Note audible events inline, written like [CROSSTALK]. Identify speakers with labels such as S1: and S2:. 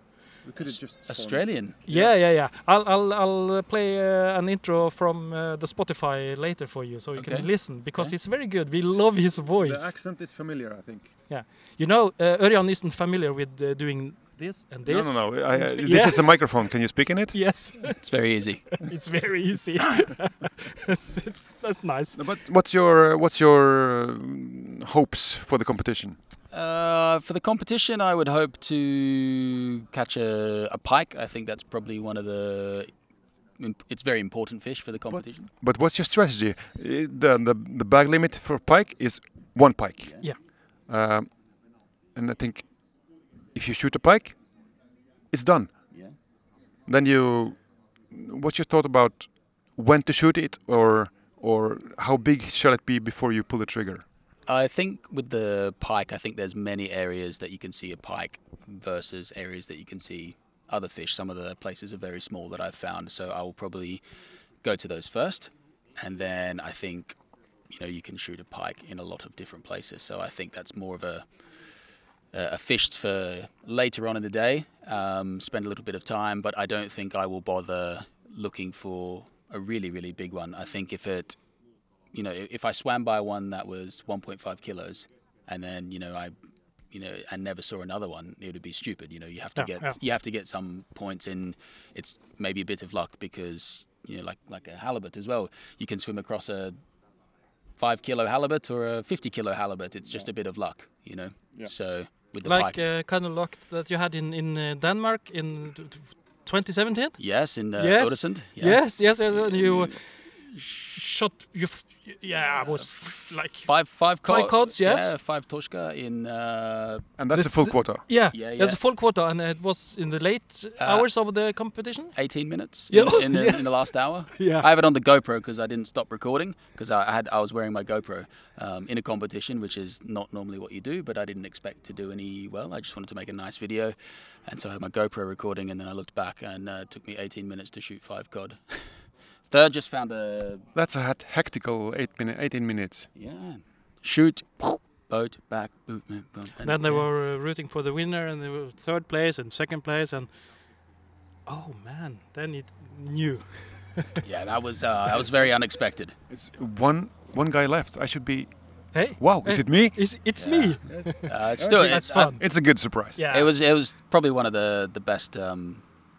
S1: We could have just. formed-
S2: Australian.
S3: Yeah, yeah, yeah. I'll I'll I'll play uh, an intro from uh, the Spotify later for you, so you
S2: Okay.
S3: can listen because
S2: Okay.
S3: it's very good. We love his
S1: The
S3: voice.
S1: accent is familiar, I think.
S3: You know, uh, Örjan isn't familiar with uh, doing this and this.
S1: No, no, no. I, I,
S3: Speak-
S1: this
S3: Yeah.
S1: is the microphone. Can you speak in it?
S3: [LAUGHS] Yes,
S2: It's very easy.
S3: it's very easy. it's, it's, that's nice.
S1: No, but what's your what's your um, hopes for the competition?
S2: Uh, for the competition, I would hope to catch a, a pike. I think that's probably one of the. imp- It's very important fish for the competition.
S1: But what's your strategy? Uh, The the, the bag limit for pike is one pike.
S3: Yeah.
S1: Um, and I think if you shoot a pike, it's done.
S2: Yeah.
S1: Then you, what's your thought about when to shoot it or or how big shall it be before you pull the trigger?
S2: I think with the pike, I think there's many areas that you can see a pike versus areas that you can see other fish. Some of the places are very small that I've found, so I will probably go to those first, and then I think you know you can shoot a pike in a lot of different places. So I think that's more of a a fish for later on in the day. Um, spend a little bit of time, but I don't think I will bother looking for a really really big one. I think if it you know, if I swam by one that was 1.5 kilos, and then you know I, you know, and never saw another one, it would be stupid. You know, you have to
S3: Yeah,
S2: get
S3: yeah.
S2: you have to get some points in. It's maybe a bit of luck because you know, like like a halibut as well, you can swim across a five kilo halibut or a 50 kilo halibut. It's just a bit of luck, you know. So with the
S3: Like
S2: pike,
S3: uh, kind of luck that you had in in uh, Denmark in t- t- 2017.
S2: yes, in uh,
S3: yes,
S2: Odesund, yeah.
S3: Yes, yes, yes. and You uh, shot you. F- yeah, I was f- like.
S2: Five, five,
S3: Five cods, yes.
S2: Yeah, five torska in uh,
S1: And that's a
S3: That's
S1: full
S3: the-
S1: quota.
S3: Yeah,
S2: Yeah,
S3: there's
S2: yeah.
S3: a full quota, and it was in the late
S2: Uh,
S3: hours of the competition.
S2: 18 minutes
S3: Yeah. [LAUGHS]
S2: in, in, the, in the last hour.
S3: Yeah.
S2: I have it on the GoPro because I didn't stop recording because I I had I was wearing my GoPro um, in a competition, which is not normally what you do, but I didn't expect to do any well. I just wanted to make a nice video, and so I had my GoPro recording, and then I looked back, and uh, it took me 18 minutes to shoot five cod. [LAUGHS] Third, just found a
S1: That's a hec- hectical eight minute, 18 minutes.
S2: yeah shoot boat back boot boom, boom, and-
S3: then they
S2: yeah.
S3: were uh, rooting for the winner, and they were third place and second place, and oh man, then it knew.
S2: yeah that was uh, that was very unexpected. Uh,
S1: It's one one guy left. I should be.
S3: Hey,
S1: Wow, is
S3: Hey.
S1: it me?
S3: it's, it's
S2: Yeah.
S3: me.
S2: Uh, it's still
S3: That's
S2: it's- I-
S3: fun.
S1: It's a good surprise.
S3: yeah,
S2: It was it was probably one of the the best um,